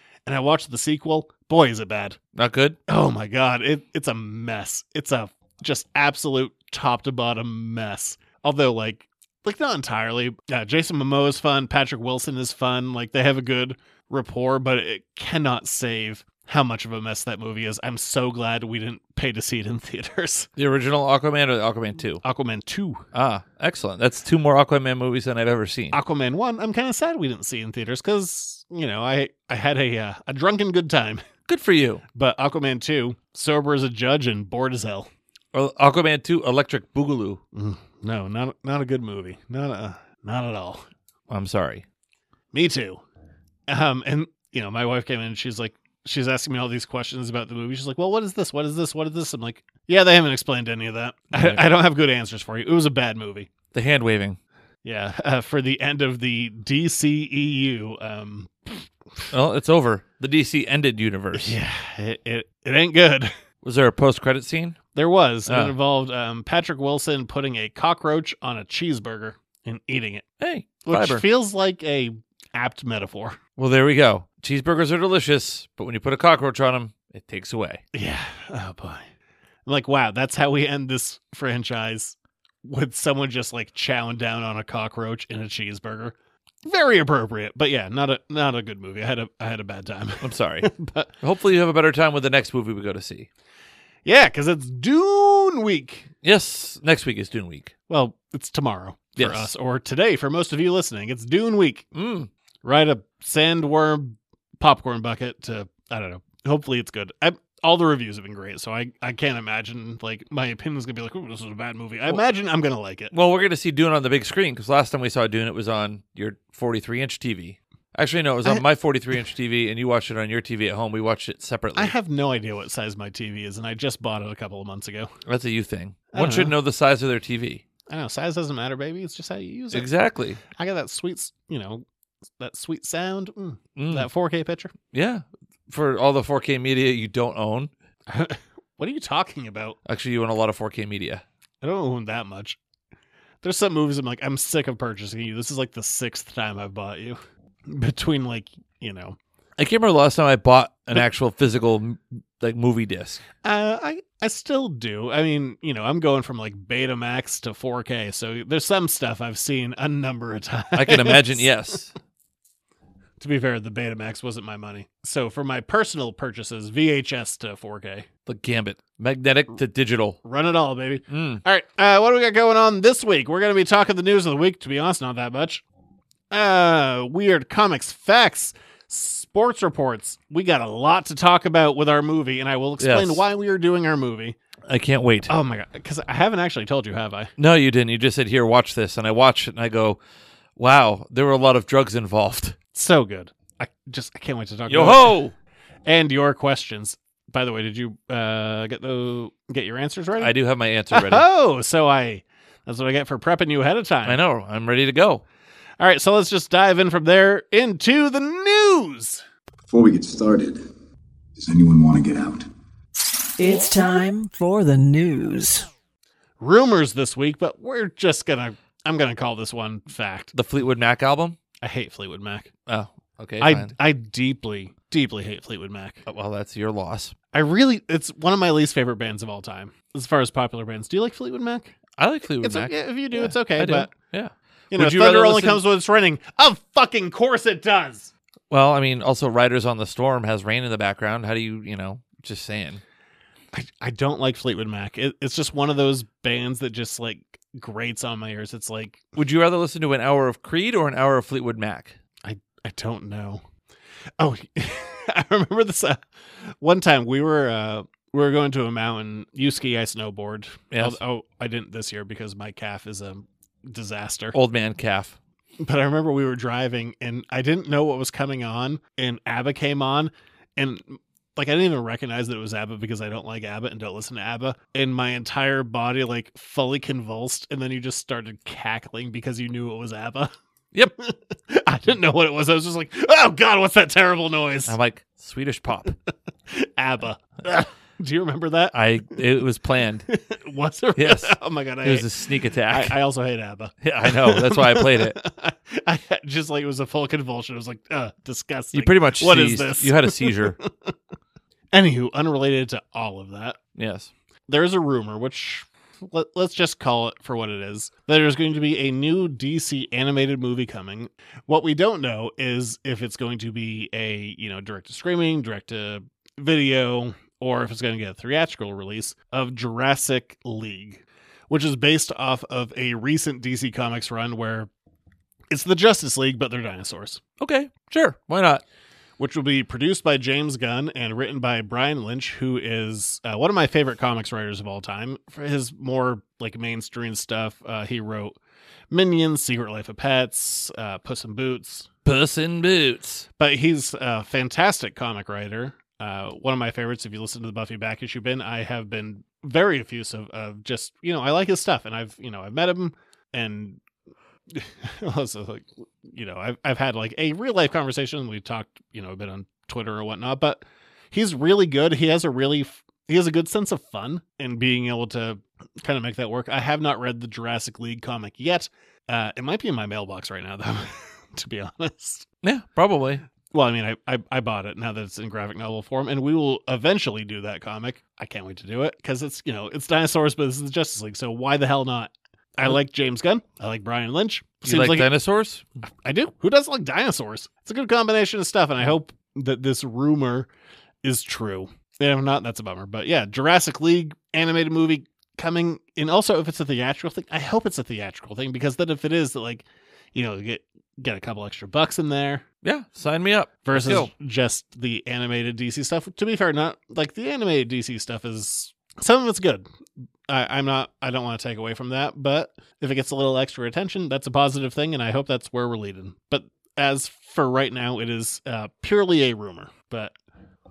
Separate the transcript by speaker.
Speaker 1: and I watched the sequel. Boy, is it bad!
Speaker 2: not good.
Speaker 1: Oh my god, it it's a mess. It's a just absolute top to bottom mess. Although, like, like not entirely. Uh, Jason Momoa is fun. Patrick Wilson is fun. Like they have a good rapport, but it cannot save how much of a mess that movie is. I'm so glad we didn't pay to see it in theaters.
Speaker 2: The original Aquaman or the Aquaman 2?
Speaker 1: Aquaman 2.
Speaker 2: Ah, excellent. That's two more Aquaman movies than I've ever seen.
Speaker 1: Aquaman 1, I'm kind of sad we didn't see in theaters cuz, you know, I I had a uh, a drunken good time.
Speaker 2: Good for you.
Speaker 1: But Aquaman 2, sober as a judge and bored as hell.
Speaker 2: Or Aquaman 2 Electric Boogaloo.
Speaker 1: Mm, No, not not a good movie. Not a not at all.
Speaker 2: I'm sorry.
Speaker 1: Me too. Um and you know, my wife came in and she's like she's asking me all these questions about the movie. She's like, "Well, what is this? What is this? What is this?" I'm like, "Yeah, they haven't explained any of that.
Speaker 2: Right.
Speaker 1: I, I don't have good answers for you. It was a bad movie."
Speaker 2: The hand waving.
Speaker 1: Yeah, uh, for the end of the DCEU um
Speaker 2: Well, it's over. The DC ended universe.
Speaker 1: Yeah, it, it, it ain't good.
Speaker 2: Was there a post credit scene?
Speaker 1: There was.
Speaker 2: Ah.
Speaker 1: It involved um, Patrick Wilson putting a cockroach on a cheeseburger and eating it,
Speaker 2: Hey,
Speaker 1: which
Speaker 2: fiber.
Speaker 1: feels like a apt metaphor.
Speaker 2: well, there we go. Cheeseburgers are delicious, but when you put a cockroach on them, it takes away.
Speaker 1: Yeah. Oh boy. I'm like, wow, that's how we end this franchise with someone just like chowing down on a cockroach in a cheeseburger. Very appropriate, but yeah, not a not a good movie. I had a I had a bad time.
Speaker 2: I'm sorry.
Speaker 1: But
Speaker 2: Hopefully, you have a better time with the next movie we go to see.
Speaker 1: Yeah, because it's Dune Week.
Speaker 2: Yes, next week is Dune Week.
Speaker 1: Well, it's tomorrow for
Speaker 2: Yes.
Speaker 1: us, or today for most of you listening. It's Dune Week.
Speaker 2: Mm.
Speaker 1: Ride a sandworm popcorn bucket to I don't know. Hopefully, it's good. I, all the reviews have been great, so I I can't imagine like my opinion's gonna be like, "Ooh, this is a bad movie." I imagine I'm gonna like it.
Speaker 2: Well, we're going to see Dune on the big screen because last time we saw Dune, it was on your 43 inch TV. Actually, no, it was on
Speaker 1: I-
Speaker 2: my 43 inch TV, and you watched it on your TV at home. We watched it separately.
Speaker 1: I have no idea what size my TV is, and I just bought it a couple of months ago.
Speaker 2: That's a you thing.
Speaker 1: I
Speaker 2: One
Speaker 1: don't
Speaker 2: should know the size of their TV.
Speaker 1: I don't know size doesn't matter, baby. It's just how you use it.
Speaker 2: Exactly.
Speaker 1: I got that sweet, s- you know, that sweet sound, mm,
Speaker 2: Mm.
Speaker 1: that 4K picture.
Speaker 2: Yeah. For all the 4K media you don't own.
Speaker 1: What are you talking about?
Speaker 2: Actually, you own a lot of 4K media.
Speaker 1: I don't own that much. There's some movies I'm like, I'm sick of purchasing you. This is like the sixth time I've bought you. Between like, you know,
Speaker 2: I can't remember the last time I bought an actual physical m- like movie disc.
Speaker 1: uh, I I still do. I mean, you know, I'm going from like Betamax to 4K, so there's some stuff I've seen a number of times.
Speaker 2: I can imagine, yes.
Speaker 1: To be fair, the Betamax wasn't my money. So for my personal purchases, VHS to 4K,
Speaker 2: The gambit. Magnetic to digital.
Speaker 1: run it all, baby.
Speaker 2: Mm.
Speaker 1: All right, uh, what do we got going on this week? We're going to be talking the news of the week. To be honest, not that much. Uh, weird comics, facts, sports reports. We got a lot to talk about with our movie, and I will explain
Speaker 2: Yes.
Speaker 1: why we are doing our movie.
Speaker 2: I can't wait.
Speaker 1: Oh my god, because I haven't actually told you, have I?
Speaker 2: No, you didn't. You just said, here, watch this. And I watch it and I go, wow, there were a lot of drugs involved.
Speaker 1: So good. I just I can't wait to talk.
Speaker 2: Yo
Speaker 1: about it.
Speaker 2: ho!
Speaker 1: And your questions. By the way, did you uh, get the get your answers ready?
Speaker 2: I do have my answer ready.
Speaker 1: Oh, so I. That's what I get for prepping you ahead of time.
Speaker 2: I know. I'm ready to go.
Speaker 1: All right, so let's just dive in from there into the news.
Speaker 3: Before we get started, does anyone want to get out?
Speaker 4: It's time for the news.
Speaker 1: rumors this week, but we're just gonna. I'm gonna call this one fact.
Speaker 2: The Fleetwood Mac album?
Speaker 1: I hate Fleetwood Mac.
Speaker 2: Oh, okay.
Speaker 1: I
Speaker 2: fine.
Speaker 1: I deeply deeply hate Fleetwood Mac.
Speaker 2: Oh, well, that's your loss.
Speaker 1: I really it's one of my least favorite bands of all time as far as popular bands. Do you like Fleetwood Mac?
Speaker 2: I like Fleetwood
Speaker 1: It's
Speaker 2: Mac.
Speaker 1: okay, if you do,
Speaker 2: Yeah,
Speaker 1: it's okay.
Speaker 2: I do.
Speaker 1: But
Speaker 2: yeah.
Speaker 1: you know,
Speaker 2: Would you
Speaker 1: thunder
Speaker 2: rather
Speaker 1: only
Speaker 2: listen-
Speaker 1: comes when it's raining. Of fucking course it does.
Speaker 2: Well, I mean, also Riders on the Storm has rain in the background. How do you, you know, just saying.
Speaker 1: I, I don't like Fleetwood Mac. It, it's just one of those bands that just like grates on my ears. It's like
Speaker 2: Would you rather listen to an hour of Creed or an hour of Fleetwood Mac?
Speaker 1: I don't know. Oh, I remember this uh, one time we were uh, we were going to a mountain. You ski, I snowboard.
Speaker 2: Yes.
Speaker 1: Oh, oh, I didn't this year because my calf is a disaster.
Speaker 2: Old man calf.
Speaker 1: But I remember we were driving and I didn't know what was coming on, and ABBA came on, and like I didn't even recognize that it was ABBA because I don't like ABBA and don't listen to ABBA, and my entire body like fully convulsed, and then you just started cackling because you knew it was ABBA.
Speaker 2: Yep.
Speaker 1: I didn't know what it was. I was just like, oh god, what's that terrible noise?
Speaker 2: I'm like Swedish pop.
Speaker 1: ABBA. Do you remember that?
Speaker 2: I it was planned. It
Speaker 1: was it?
Speaker 2: Yes.
Speaker 1: oh my god, I,
Speaker 2: was
Speaker 1: hate-
Speaker 2: a sneak
Speaker 1: I,
Speaker 2: attack.
Speaker 1: I also hate ABBA.
Speaker 2: Yeah, I know. That's why I played it.
Speaker 1: I had- just like it was a full convulsion. I was like, uh, disgusting.
Speaker 2: You pretty much
Speaker 1: What is
Speaker 2: seized.
Speaker 1: this?
Speaker 2: You had a seizure.
Speaker 1: Anywho, unrelated to all of that,
Speaker 2: yes.
Speaker 1: there is a rumor, which let, let's just call it for what it is, that there's going to be a new DC animated movie coming. What we don't know is if it's going to be a you know direct to streaming, direct to video, or if it's going to get a theatrical release of Jurassic League, which is based off of a recent DC Comics run where it's the Justice League, but they're dinosaurs
Speaker 2: Okay. Sure. Why not?
Speaker 1: which will be produced by James Gunn and written by Brian Lynch, who is uh, one of my favorite comics writers of all time. For his more like mainstream stuff, uh, he wrote Minions, Secret Life of Pets, uh, Puss in Boots.
Speaker 2: Puss in Boots.
Speaker 1: But he's a fantastic comic writer. Uh, one of my favorites. If you listen to the Buffy back issue bin, I have been very effusive of just you know I like his stuff, and I've you know I've met him and also like you know I've I've had like a real life conversation. We talked you know a bit on Twitter or whatnot, but he's really good. He has a really f- he has a good sense of fun and being able to kind of make that work. I have not read the Jurassic League comic yet. Uh, it might be in my mailbox right now though, to be honest
Speaker 2: Yeah, probably.
Speaker 1: well, I mean, I, I I bought it now that it's in graphic novel form, and we will eventually do that comic. I can't wait to do it because it's you know it's dinosaurs, but this is the Justice League, so why the hell not? I like James Gunn. I like Brian Lynch.
Speaker 2: You
Speaker 1: Seems
Speaker 2: like,
Speaker 1: like
Speaker 2: dinosaurs?
Speaker 1: I do. Who doesn't like dinosaurs? It's a good combination of stuff, and I hope that this rumor is true. Yeah, if not, that's a bummer. But yeah, Jurassic League animated movie coming. And also, if it's a theatrical thing, I hope it's a theatrical thing because then if it is, like, you know, get get a couple extra bucks in there
Speaker 2: Yeah, sign me up.
Speaker 1: versus
Speaker 2: Cool.
Speaker 1: just the animated DC stuff. To be fair, not like the animated DC stuff is some of it's good. I, I'm not. I don't want to take away from that, but if it gets a little extra attention, that's a positive thing, and I hope that's where we're leading. But as for right now, it is uh, purely a rumor, but